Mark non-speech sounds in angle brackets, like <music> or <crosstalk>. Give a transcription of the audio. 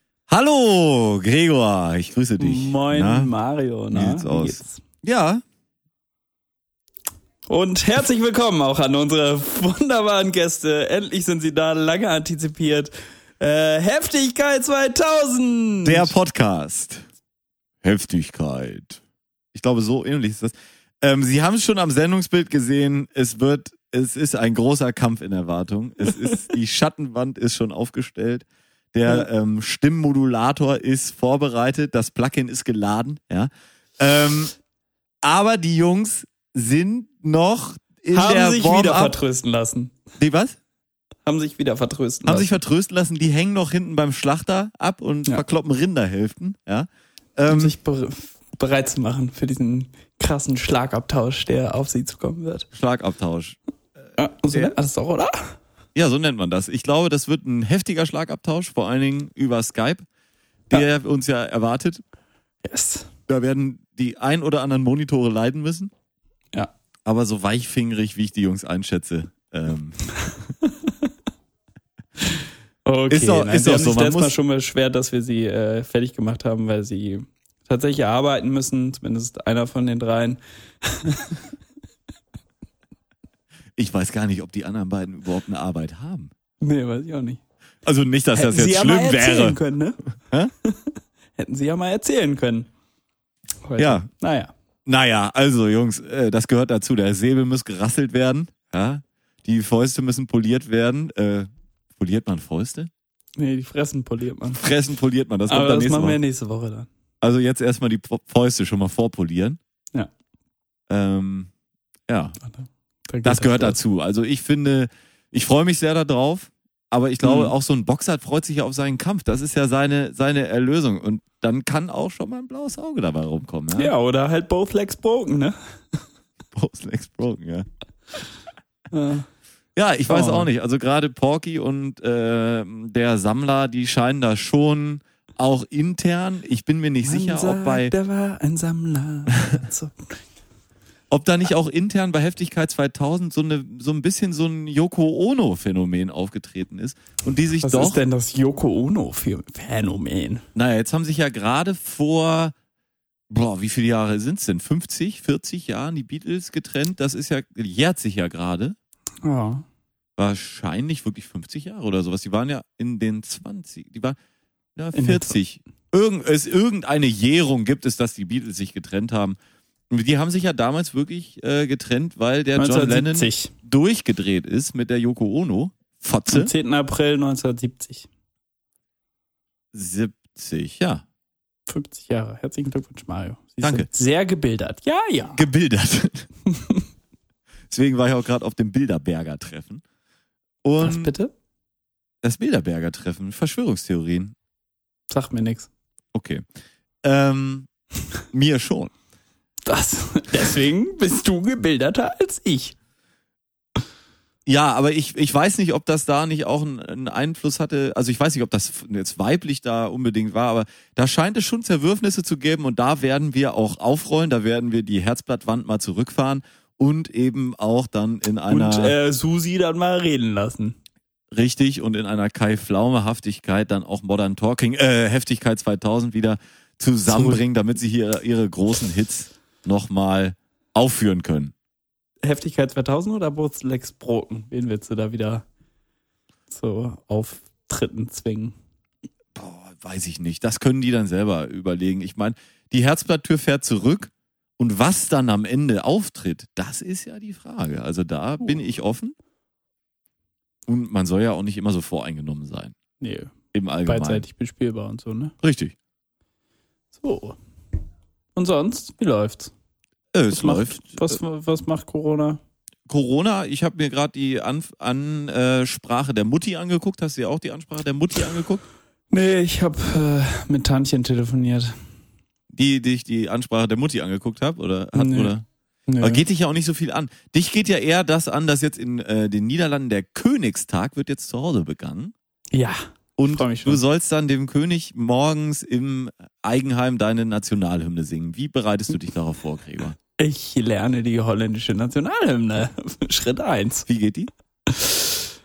Hallo, Gregor, ich grüße dich. Moin Na? Mario, na? Wie sieht's aus? Ja, Und herzlich willkommen auch an unsere wunderbaren Gäste. Endlich sind sie da, lange antizipiert. Äh, Heftigkeit 2000! der Podcast. Heftigkeit. Ich glaube, so ähnlich ist das. Ähm, Sie haben es schon am Sendungsbild gesehen. Es wird, es ist ein großer Kampf in Erwartung. Es <laughs> ist, die Schattenwand ist schon aufgestellt. Der ähm, Stimmmodulator ist vorbereitet. Das Plugin ist geladen, ja. Ähm, aber die Jungs sind noch in der haben sich Warm-up- wieder vertrösten lassen. Die was? Haben sich wieder vertrösten Haben lassen. sich vertrösten lassen, die hängen noch hinten beim Schlachter ab und Ja. verkloppen Rinderhälften, ja. um Ähm, sich bere- bereit zu machen für diesen krassen Schlagabtausch, der auf sie zukommen wird. Schlagabtausch. Ja, so Ja. nennt man das doch, oder? Ja, so nennt man das. Ich glaube, das wird ein heftiger Schlagabtausch, vor allen Dingen über Skype, der uns ja erwartet. Yes. Da werden die ein oder anderen Monitore leiden müssen. Ja. Aber so weichfingerig, wie ich die Jungs einschätze. Ähm, Okay, Ist doch- nein, ist sie doch haben so, sich man letztes Mal muss- schon beschwert, dass wir sie äh, fertig gemacht haben, weil sie tatsächlich arbeiten müssen, zumindest einer von den dreien. ich weiß gar nicht, ob die anderen beiden überhaupt eine Arbeit haben. Nee, weiß ich auch nicht. Also nicht, dass das Hätten sie jetzt ja mal schlimm erzählen wäre. können, ne? Hä? <laughs> Hätten sie ja mal erzählen können. Heute. Ja. Naja. Naja, also Jungs, äh, das gehört dazu. Der Säbel muss gerasselt werden. Ja? Die Fäuste müssen poliert werden. Äh, poliert man Fäuste? Nee, die Fressen poliert man. Fressen poliert man. Das kommt Aber dann das nächste machen Mal. wir nächste Woche dann. Also jetzt erstmal die Po- Fäuste schon mal vorpolieren. Ja. Ähm, ja, Dann geht das gehört los. dazu. Also ich finde, ich freue mich sehr darauf. Aber ich glaube, Mhm. auch so ein Boxer freut sich ja auf seinen Kampf. Das ist ja seine, seine Erlösung. Und dann kann auch schon mal ein blaues Auge dabei rumkommen. Ja. Ja, oder halt both legs broken, ne? Both legs broken, ja. Ja. Ja, ich Schauen weiß wir auch mal. nicht. Also gerade Porky und äh, der Sammler, die scheinen da schon auch intern. Ich bin mir nicht sicher, Man sagt, ob, bei, Äh, Der war <laughs> ein Sammler. So. ob da nicht auch intern bei Heftigkeit 2000 so, eine, so ein bisschen so ein Yoko Ono-Phänomen aufgetreten ist. Und die sich Was doch. ist denn das Yoko Ono für Phänomen? Naja, jetzt haben sich ja gerade vor, boah, wie viele Jahre sind's denn? 50, 40 Jahren die Beatles getrennt. Das ist ja, jährt sich ja gerade. Ja. wahrscheinlich wirklich 50 Jahre oder sowas. Die waren ja in den 20, die waren ja, In den 40. Irgend, es, irgendeine Jährung gibt es, dass die Beatles sich getrennt haben. Und Die haben sich ja damals wirklich äh, getrennt, weil der John Lennon 1970. durchgedreht ist mit der Yoko Ono. Fotze. Am 10. April 1970. 70, ja. 50 Jahre. Herzlichen Glückwunsch, Mario. Sie Danke. Sind sehr gebildet. Ja, ja. <laughs> Gebildert. Deswegen war ich auch gerade auf dem Bilderberger Treffen. Und Was bitte? das Bilderberger Treffen, Verschwörungstheorien. Sag mir nichts. Okay. Ähm, mir schon. Das. <laughs> Deswegen bist du gebildeter als ich. Ja, aber ich, ich weiß nicht, ob das da nicht auch einen, einen Einfluss hatte. Also ich weiß nicht, ob das jetzt weiblich da unbedingt war, aber da scheint es schon Zerwürfnisse zu geben und da werden wir auch aufrollen, da werden wir die Herzblattwand mal zurückfahren und eben auch dann in einer Und äh, Susi dann mal reden lassen. richtig und in einer Kai Pflaume Haftigkeit dann auch Modern Talking äh, Heftigkeit 2000 wieder zusammenbringen, damit sie hier ihre großen Hits nochmal aufführen können. Heftigkeit 2000 oder Both Legs Broken? Wen willst du da wieder zu Auftritten zwingen? Boah, weiß ich nicht. Das können die dann selber überlegen. Ich meine, die Herzblatttür fährt zurück und was dann am Ende auftritt, das ist ja die Frage. Also da bin ich offen. Und man soll ja auch nicht immer so voreingenommen sein. Nee, Im Allgemeinen. beidseitig bespielbar und so, ne? Richtig. So. Und sonst, wie läuft's? Äh, es macht, läuft. äh, Was, was macht Corona? Corona, ich habe mir gerade die Anf Ansprache der Mutti angeguckt. Hast du dir auch die Ansprache der Mutti angeguckt? Nee, ich habe äh, mit Tantchen telefoniert. Die, die ich die Ansprache der Mutti angeguckt habe? Oder hat, Nee. oder? Nö. Aber geht dich ja auch nicht so viel an. Dich geht ja eher das an, dass jetzt in äh, den Niederlanden der Königstag wird jetzt zu Hause begangen. Ja. Und Freu mich schon. du sollst dann dem König morgens im Eigenheim deine Nationalhymne singen. Wie bereitest du dich darauf vor, Gregor? Ich <laughs> lerne die holländische Nationalhymne. Schritt 1. Wie geht die?